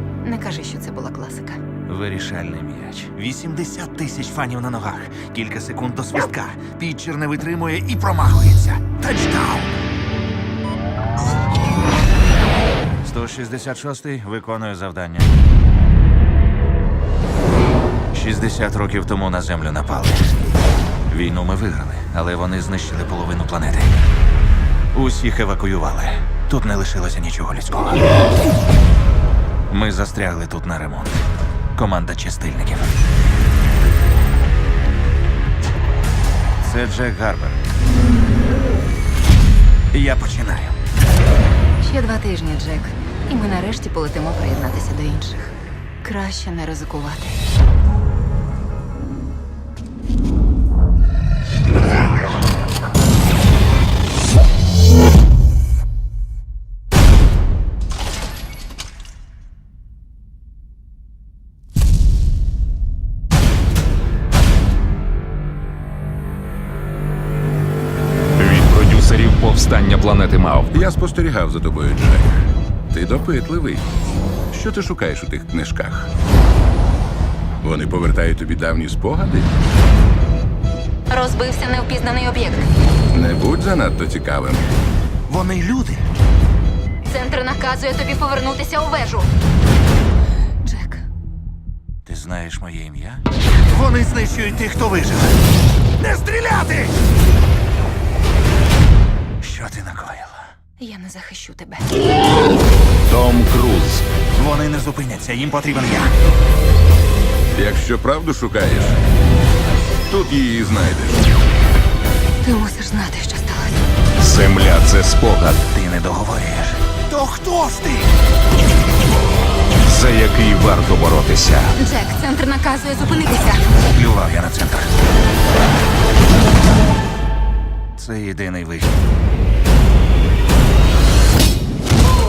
Не кажи, що це була класика. Вирішальний м'яч. 80 тисяч фанів на ногах. Кілька секунд до свистка. Пітчер не витримує і промахується. Тачдаун! 166-й виконує завдання. 60 років тому на землю напали. Війну ми виграли, але вони знищили половину планети. Усіх евакуювали. Тут не лишилося нічого людського. Ми застрягли тут на ремонт. Команда чистильників. Це Джек Гарбер. Я починаю. Ще два тижні, Джек, і ми нарешті полетимо приєднатися до інших. Краще не ризикувати. Повстання планети Мав. Я спостерігав за тобою, Джек. Ти допитливий. Що ти шукаєш у тих книжках? Вони повертають тобі давні спогади? Розбився невпізнаний об'єкт. Не будь занадто цікавим. Вони люди. Центр наказує тобі повернутися у вежу. Джек, Ти знаєш моє ім'я? Вони знищують тих, хто вижив. Не стріляти! Що ти накоїла? я не захищу тебе. Том Круз. Вони не зупиняться, їм потрібен я. Якщо правду шукаєш, тут її знайдеш. Ти мусиш знати, що сталося. Земля це спогад, Ти не договорюєш. То хто ж ти? за який варто боротися. Джек, центр наказує зупинитися. Плював я на центр. Це єдиний вихід.